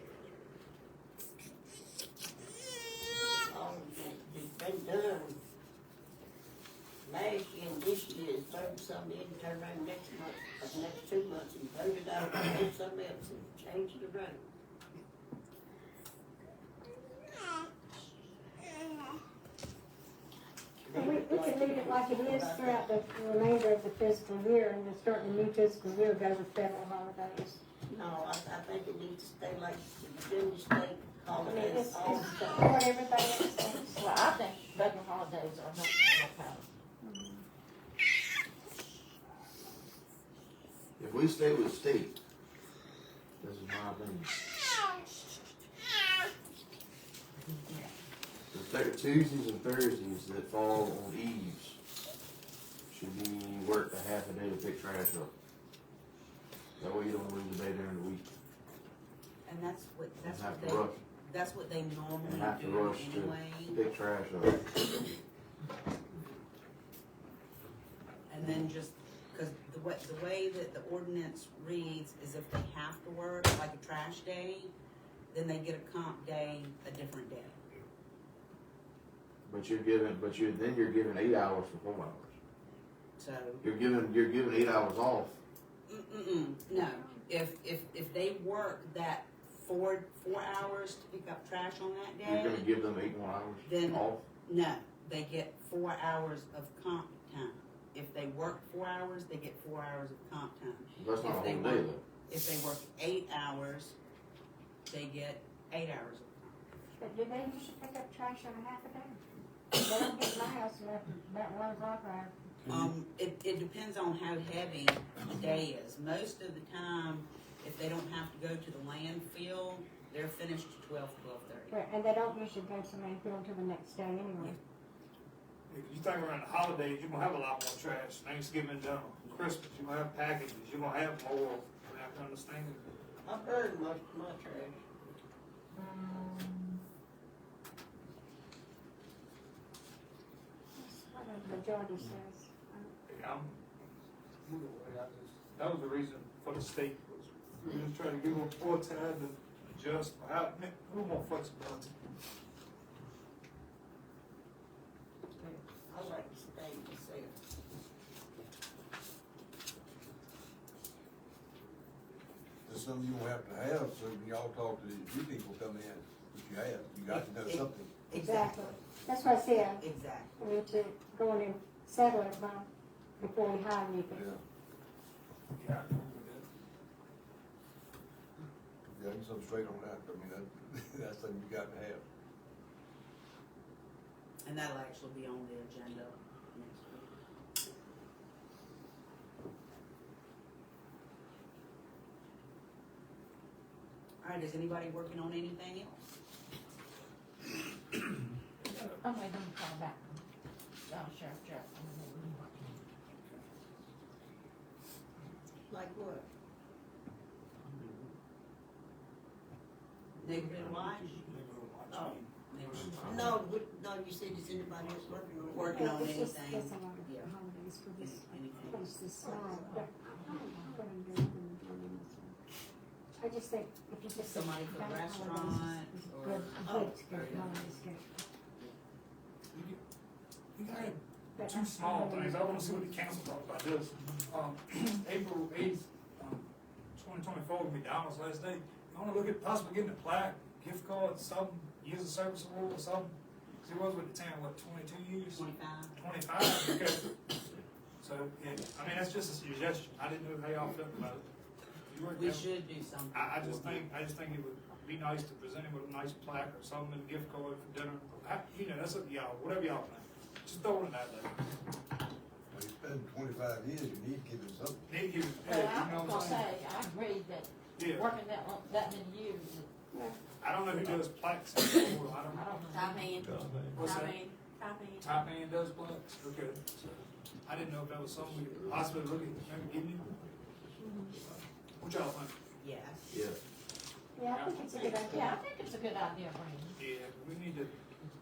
last year and this year is thirty something, and turn around next month, or the next two months, and thirty dollars, and then something else, and change the rate. We, we can leave it like it is throughout the remainder of the fiscal year, and then start the new fiscal year, go with federal holidays. No, I, I think it needs to stay like, then you stay, all I mean, it it's, is, it's all the time. what everybody else thinks. Well, I think federal holidays are not, no problem. If we stay with state, this is my opinion. The Thur- Tuesdays and Thursdays that fall on eves should be worked a half a day to pick trash up. That way you don't lose a day during the week And that's what, and that's have what to rush, they, that's what they normally and have to do rush to anyway, pick trash up. and then just, cause the way, the way that the ordinance reads is if they have to work, like a trash day, then they get a comp day, a different day. But you're giving, but you, then you're giving eight hours for four hours. So, You're giving, you're giving eight hours off. mm-mm, no, if, if, if they work that four, four hours to pick up trash on that You're gonna day, give them eight more hours Then- off. no, they get four hours of comp time. If they work four hours, they get four hours of comp time. That's not a if whole they day work- though. If they work eight hours, they get eight hours. of But do they usually pick up trash on a half a day? They don't get my house enough, about one block ride. comp. Um, it, it depends on how heavy the day is. Most of the time, if they don't have to go to the landfill, they're finished at twelve, twelve thirty. Right, and they don't usually go to Mayfield till the next day anyway. If you think around the holidays, you're gonna have a lot more trash, Thanksgiving, dinner, Christmas, you're gonna have packages, you're gonna have more, you have to understand it. I burned most of my trash. That's what the majority says. I'm, either way, I just, that was the reason for the state was, we was trying to give them more time to adjust, or have, a little more flexibility. I like to stay myself. There's something you don't have to have, so when y'all talk to these new people come in, what you have, you got to know something. That's what I said, Exactly. we need to go in and settle it by, before we hire anybody. Yeah, Yeah, I agree with yeah, you something straight on that, I mean, that, that's something you got to have. And that'll actually be on the agenda next week. All right, is anybody working on anything else? I'm gonna call back. Oh, sure, sure. Like what? They've been watching. that. Oh. They were- No, what, no, you said, is anybody else working on work? Working on It's just- anything. It's a lot of Yeah. holidays for this, Anything. for this summer, but I just think if you just. Somebody for the Bank holidays is- restaurant is or- good. I Oh, think it's there good you go. holidays, good. You gotta But I- two small I- things, I wanna see what the council thought about this. Um, April eighth, um, twenty twenty-four, McDonald's last day, you wanna look at possibly getting a plaque, gift card, something, years of service award or something? Cause it was with the town, what, twenty-two years? Twenty-five? Twenty-five, okay. So, yeah, I mean, that's just a suggestion, I didn't know how y'all felt about it. You weren't We there. should do something. I, I just think, I just think it would be nice to present him with a nice plaque or something, and gift card for dinner, I, you know, that's up to y'all, whatever y'all think, just throw it in that there. When you spend twenty-five years, you need to give them something. They give, yeah, But you know I'm what gonna I'm say, saying? I agree that Yeah, working that long, that many years, I don't know who does plaques anymore, I don't I know. don't know. Top hand, What's top that? hand, top hand. Top man does plaques, okay. So, I didn't know if that was something we could possibly look at, maybe getting you. What y'all think? Yes. Yeah. Yeah, I think it's a good idea. Yeah, I think it's a good idea, Brandon. Yeah, we need to,